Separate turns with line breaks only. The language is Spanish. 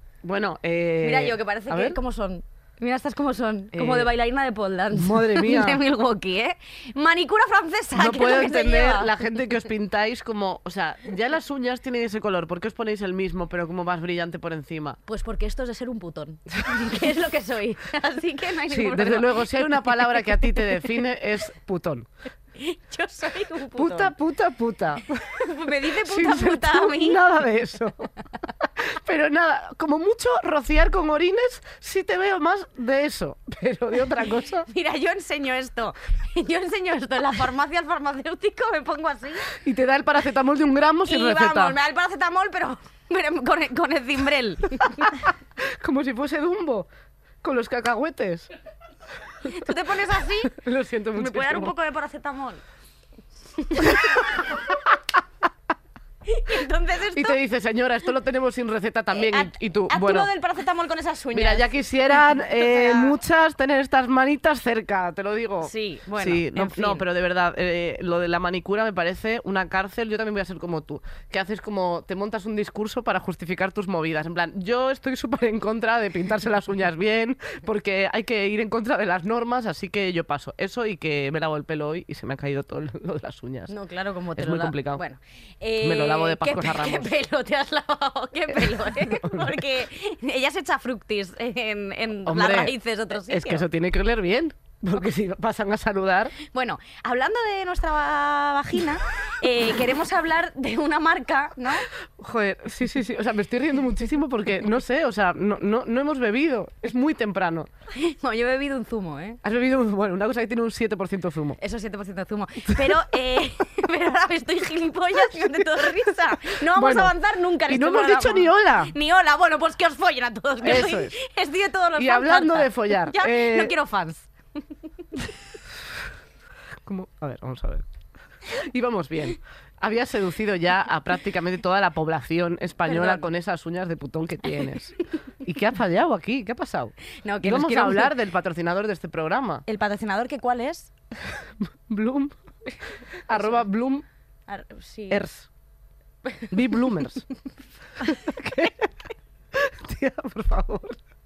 Bueno, eh,
Mira yo, que parece
a
que
ver.
como son. Mira estas como son, como
Eh,
de bailarina de pole dance.
madre mía.
De Milwaukee, ¿eh? Manicura francesa.
No
que es
puedo
lo que se
entender
lleva.
la gente que os pintáis como, o sea, ya las uñas tienen ese color, ¿por qué os ponéis el mismo pero como más brillante por encima?
Pues porque esto es de ser un putón, que es lo que soy. Así que no hay
Sí,
ningún
desde
problema.
luego, si hay una palabra que a ti te define es putón.
Yo soy un
Puta,
putón.
puta, puta.
Me dice
Sin
puta
ser
puta a
tú,
mí.
Nada de eso. Pero nada, como mucho rociar con orines, sí te veo más de eso, pero de otra cosa.
Mira, yo enseño esto. Yo enseño esto. En la farmacia, al farmacéutico, me pongo así.
Y te da el paracetamol de un gramo Pues sin
y
receta.
vamos, me da el paracetamol, pero, pero con, el- con el cimbrel.
Como si fuese Dumbo, con los cacahuetes.
Tú te pones así.
Lo siento mucho.
¿Me puede dar un poco de paracetamol? y entonces esto...
Y te dice, señora, esto lo tenemos sin receta también.
a-
y, y tú,
Eh, a
bueno.
lo del paracetamol con esas uñas.
Mira, ya quisieran eh,
sea-
muchas tener estas manitas cerca, te lo digo.
Sí, bueno,
Sí, no,
en fin.
no, pero de verdad, eh, lo de la manicura me parece una cárcel. Yo también voy a ser como tú, que haces como, te montas un discurso para justificar tus movidas. En plan, yo estoy súper en contra de pintarse las uñas bien, porque hay que ir en contra de las normas, así que yo paso. Eso y que me lavo el pelo hoy y se me ha caído todo lo de las uñas.
No, claro, como te
Es
lo
muy
la-
complicado.
Bueno, eh,
Me lo lavo de
¿qué
Pascuas a
pe-
Ramos.
¿Qué pelo te has lavado? ¿Qué pelo? eh? Porque ella se echa fructis en, en las
Hombre,
raíces de otro sitio.
Es que eso tiene que oler bien, porque si pasan a saludar...
Bueno, hablando de nuestra va- vagina, eh, queremos hablar de una marca, ¿no?
Joder, sí, sí, sí. O sea, me estoy riendo muchísimo porque no sé, o sea, no, no, no hemos bebido. Es muy temprano.
Bueno, yo he bebido un zumo, ¿eh?
Has bebido, un- bueno, una cosa que tiene un 7% zumo.
Eso es 7% de zumo. Pero, eh, pero ahora me estoy gilipollas y de todo risa. No vamos
Bueno,
a avanzar nunca. en
y no
este
hemos dicho
programa.
ni hola.
Ni hola. Bueno, pues que os follen a todos. Que
Eso
soy-
es.
estoy de todos los
Y
fans
hablando
harta.
de follar,
Ya,
eh,
No quiero fans.
¿Cómo? A ver, vamos a ver. Íbamos bien. Había seducido ya a prácticamente toda la población española
Perdón.
con esas uñas de putón que tienes. ¿Y qué ha fallado aquí? ¿Qué ha pasado?
No, que nos
Íbamos a
quiero-
hablar del patrocinador de este programa,
¿El patrocinador que cuál es?
Bloom. arroba Bloom
Ar- Ah, sí.
Ers. Be Bloomers. ¿Qué? Tía, por favor.